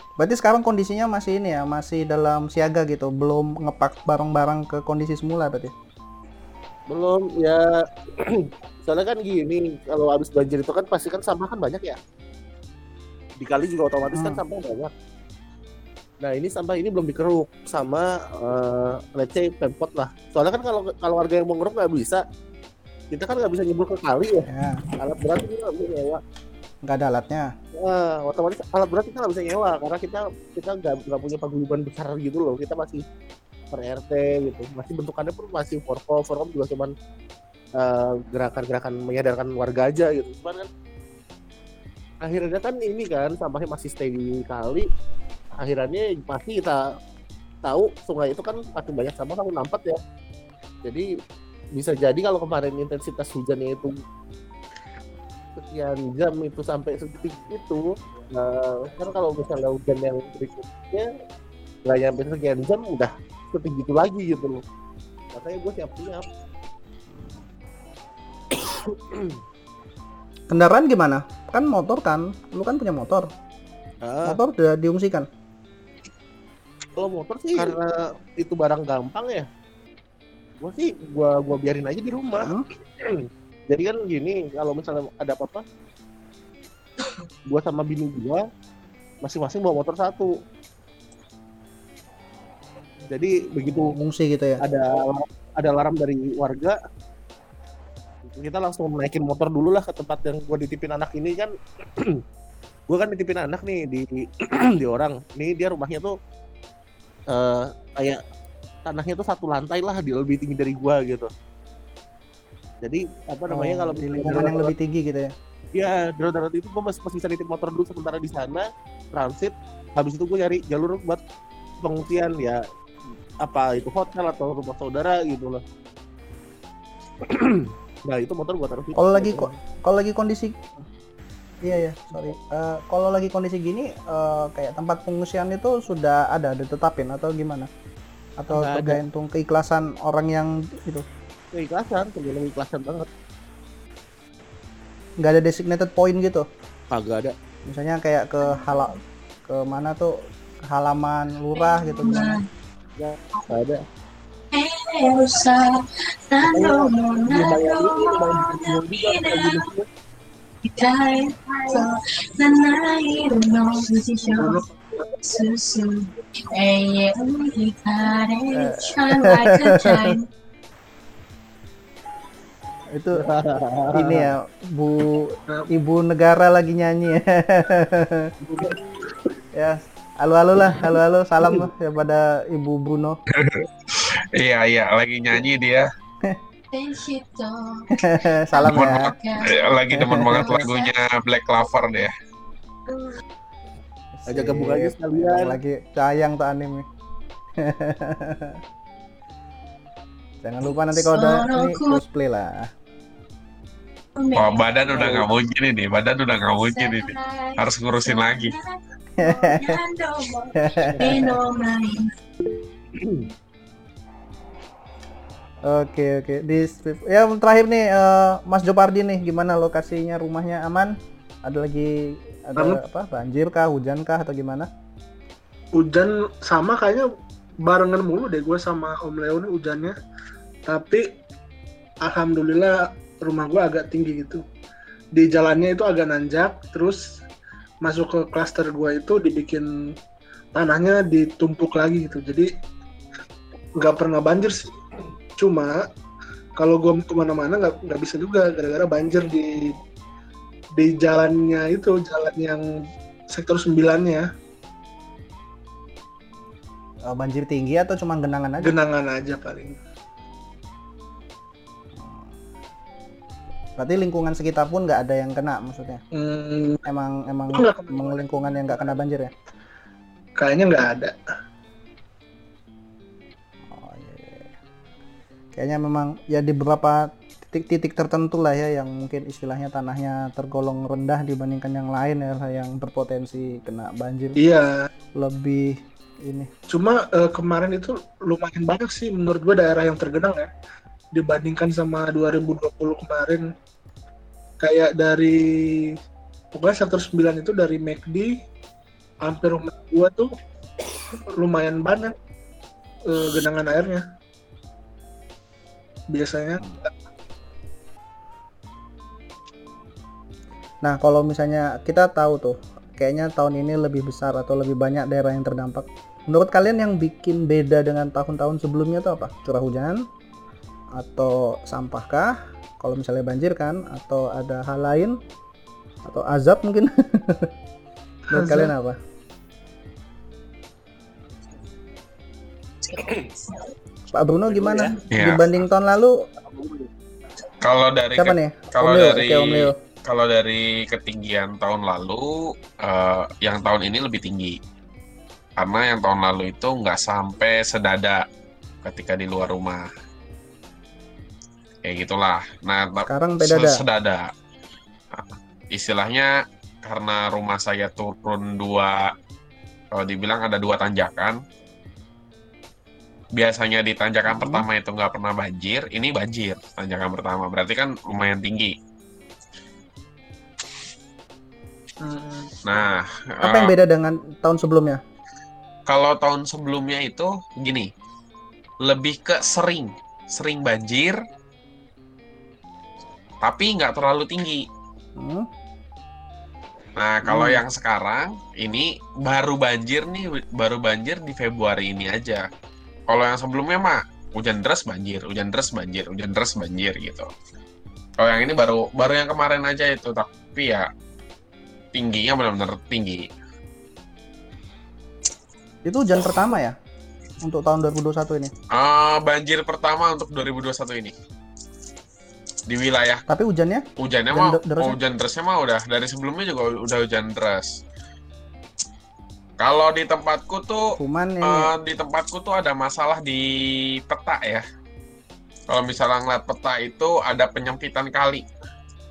Berarti sekarang kondisinya masih ini ya, masih dalam siaga gitu, belum ngepak barang-barang ke kondisi semula berarti. Belum ya. Soalnya kan gini, kalau habis banjir itu kan pasti kan sampah kan banyak ya. Di kali juga otomatis kan Hmm. sampah banyak. Nah ini sampah ini belum dikeruk sama eh let's say pemkot lah. Soalnya kan kalau kalau warga yang mau ngeruk nggak bisa, kita kan nggak bisa nyebur ke kali ya. Ya, Alat berat itu nggak bisa. Nggak ada alatnya. Wah, otomatis alat berat kita nggak bisa nyewa karena kita kita nggak punya paguyuban besar gitu loh. Kita masih per RT gitu. Masih bentukannya pun masih forkom. Forkom juga cuman eh, gerakan-gerakan menyadarkan warga aja gitu. Cuman kan akhirnya kan ini kan sampahnya masih stay di kali. Akhirnya pasti kita tahu sungai itu kan pasti banyak sampah kalau nampak ya. Jadi bisa jadi kalau kemarin intensitas hujannya itu sekian jam itu sampai sedetik itu nah, kan kalau misalnya hujan yang berikutnya nggak nyampe sekian jam udah setinggi itu lagi gitu loh makanya gue siap-siap Kendaraan gimana? Kan motor kan, lu kan punya motor. nah, Motor udah diungsikan. kalau motor sih karena itu barang gampang ya gue sih gua gua biarin aja di rumah Hmm? jadi kan gini kalau misalnya ada apa-apa gua sama bini gua masing-masing bawa motor satu. Jadi begitu Ngungsi gitu ya. ada ada alarm dari warga kita langsung naikin motor dulu lah ke tempat yang gua ditipin anak ini kan. Gua kan ditipin anak nih di di orang. Ini dia rumahnya tuh eh kayak tanahnya tuh satu lantai lah di lebih tinggi dari gua gitu jadi apa namanya Oh, kalau di lingkungan yang lebih tinggi gitu ya. ya darurat itu gua masih, masih bisa nitip motor dulu sementara di sana transit habis itu gua nyari jalur buat pengungsian ya apa itu hotel atau rumah saudara gitu loh nah itu motor gua taruh. Kalau lagi kok kalau lagi kondisi Iya ya, sorry. Eh, kalau lagi kondisi gini, eh, kayak tempat pengungsian itu sudah ada, ada tetapin atau gimana? Atau tergantung keikhlasan orang yang itu? Keikhlasan tergantung keikhlasan banget. Nggak ada designated point gitu? kagak ada. Misalnya kayak ke hala ke mana tuh? Ke halaman lurah gitu gimana? Nggak ada. Elsa, ini Nando, lumayan Itu ini ya, Bu Ibu negara lagi nyanyi. ya, halo-halo lah, halo-halo, salam lah ya pada Ibu Bruno. Iya iya lagi nyanyi dia. Salam ya. lagi demen banget lagunya Black Clover deh. Ajak gabung aja Sip. sekalian. Lagi sayang tuh anime. Jangan lupa nanti kalau udah ini cosplay lah. Wah badan udah nggak mungkin ini, badan udah nggak mungkin ini. Harus ngurusin lagi. Oke oke. Di strip- ya terakhir nih eh, Mas Jopardi nih gimana lokasinya rumahnya aman? Ada lagi ada apa? Banjir kah, hujan kah atau gimana? hujan sama kayaknya barengan mulu deh gue sama Om Leo nih hujannya tapi alhamdulillah rumah gue agak tinggi gitu. Di jalannya itu agak nanjak terus masuk ke klaster gue itu dibikin tanahnya ditumpuk lagi gitu. Jadi nggak pernah banjir sih. Cuma kalau gue ke mana-mana nggak nggak bisa juga gara-gara banjir di di jalannya itu jalan yang sektor 9 nya Eh, banjir tinggi atau cuma genangan aja? genangan aja paling Berarti lingkungan sekitar pun nggak ada yang kena maksudnya? Hmm, Emang emang, emang lingkungan yang nggak kena banjir ya? kayaknya nggak ada. Oh iya, iya, iya. Kayaknya memang ya di beberapa titik-titik tertentu lah ya yang mungkin istilahnya tanahnya tergolong rendah dibandingkan yang lain ya yang berpotensi kena banjir Iya, lebih ini. cuma eh, kemarin itu lumayan banyak sih menurut gua daerah yang tergenang ya dibandingkan sama 2020 kemarin. Kayak dari pokoknya sektor 9 itu dari McD hampir rumah gua tuh lumayan banyak eh, genangan airnya. Biasanya Nah kalau misalnya kita tahu tuh kayaknya tahun ini lebih besar atau lebih banyak daerah yang terdampak. Menurut kalian yang bikin beda dengan tahun-tahun sebelumnya tuh apa? Curah hujan atau sampahkah? Kalau misalnya banjir kan atau ada hal lain atau azab mungkin? Azab. kalian apa? Pak Bruno gimana? Iya. Dibanding tahun lalu Kalau dari siapa ke- nih? kalau dari Leo. kalau dari ketinggian tahun lalu, eh, yang tahun ini lebih tinggi. Karena yang tahun lalu itu nggak sampai sedada ketika di luar rumah. Kayak gitulah. Nah, Sekarang sedada. Istilahnya karena rumah saya turun dua, kalau dibilang ada dua tanjakan. Biasanya di tanjakan Hmm. pertama itu nggak pernah banjir, ini banjir tanjakan pertama. Berarti kan lumayan tinggi. hmm, Nah, Apa eh, yang beda dengan tahun sebelumnya? kalau tahun sebelumnya itu gini, lebih ke sering, sering banjir, tapi nggak terlalu tinggi. Hmm? Nah, kalau Hmm. yang sekarang ini baru banjir nih, baru banjir di Februari ini aja. Kalau yang sebelumnya mah hujan deras banjir, hujan deras banjir, hujan deras banjir gitu. Kalau yang ini baru baru yang kemarin aja itu, tapi ya tingginya benar-benar tinggi. Itu hujan pertama ya? Untuk tahun 2021 ini. Ah, banjir pertama untuk 2021 ini di wilayah Tapi hujannya hujannya Hujan mah derasnya? hujan derasnya mah udah dari sebelumnya juga udah hujan deras. Kalau di tempatku tuh cuman Eh, di tempatku tuh ada masalah di peta ya. Kalau misalnya ngeliat peta itu ada penyempitan kali.